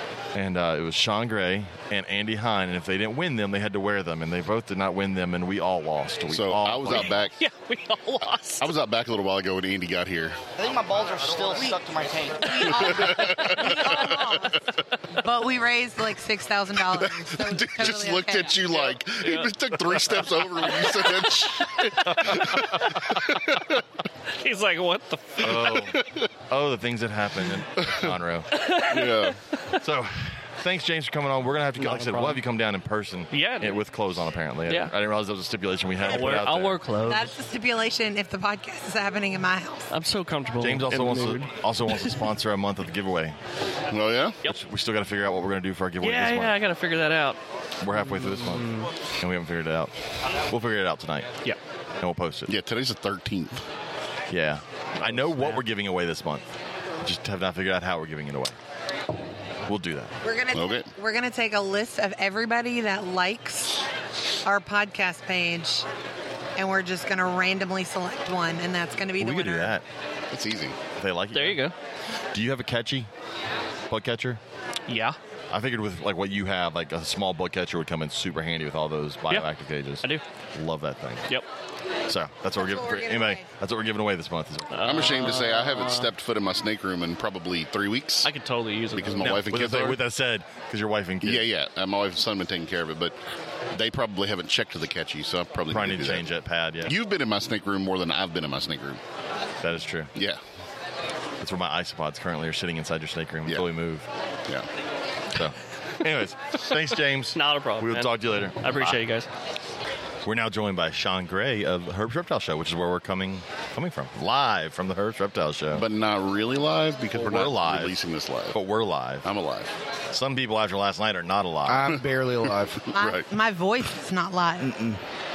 and uh, it was Sean Gray and Andy Hine. And if they didn't win them, they had to wear them, and they both did not win them, and we all lost. We So all I was out back. Yeah, we all lost. I was out back a little while ago when Andy got here. I think my balls are still stuck to my tank. We all- we all lost. But we raised like six thousand dollars. So Dude just looked at you like he just took three steps over when you said that. shit. He's like, what the? F-? Oh, oh, the things that happened in Conroe. Yeah. So, thanks, James, for coming on. We're gonna have to, like I said, we'll have you come down in person. Yeah. and with clothes on, apparently. I- Yeah. I didn't realize that was a stipulation we had. to I'll put wear, out I'll there. wear clothes. That's the stipulation if the podcast is happening in my house. I'm so comfortable. James in also the wants nude. to, also wants to sponsor a month of the giveaway. Oh yeah. We still got to figure out what we're gonna do for our giveaway Yeah, Mm. this yeah. I month. gotta figure that out. We're halfway through this month, and we haven't figured it out. We'll figure it out tonight, Yeah. and we'll post it. Yeah. Today's the thirteenth. Yeah. I know what we're giving away this month. Just have not figured out how we're giving it away. We'll do that. We're gonna Okay. we're gonna take a list of everybody that likes our podcast page, and we're just gonna randomly select one, and that's gonna be the we could winner. do that That's easy. if they like it. There you go. Do you have a catchy bug catcher? Yeah, I figured with like what you have, like a small bug catcher would come in super handy with all those bioactive cages. I do. Love that thing. Yep. So that's what we're That's giving. what we're giving anyway, away. that's what we're giving away this month. Is Uh, I'm ashamed to say I Uh. haven't stepped foot in my snake room in probably three weeks. I could totally use it Because my Now, wife and with kids that- are- With that said, because your wife and kids. yeah, yeah. Uh, my wife and son have been taking care of it, but they probably haven't checked the catchy, so I probably Probably need need to do change that pad. Yeah, that. You've been in my snake room more than I've been in my snake room. that is true. Yeah. That's where my isopods currently are sitting inside your snake room Yeah. until we move. Yeah. So, anyways, thanks, James. Not a problem, We'll man. talk to you later. I appreciate you guys. We're now joined by Sean Gray of Herb's Reptile Show, which is where we're coming coming from, live from the Herb's Reptile Show. But not really live because Well, we're, we're not live. releasing this live. Oh. but we're live. I'm alive. Some people after last night are not alive. I'm barely alive. My, Right. my voice is not live.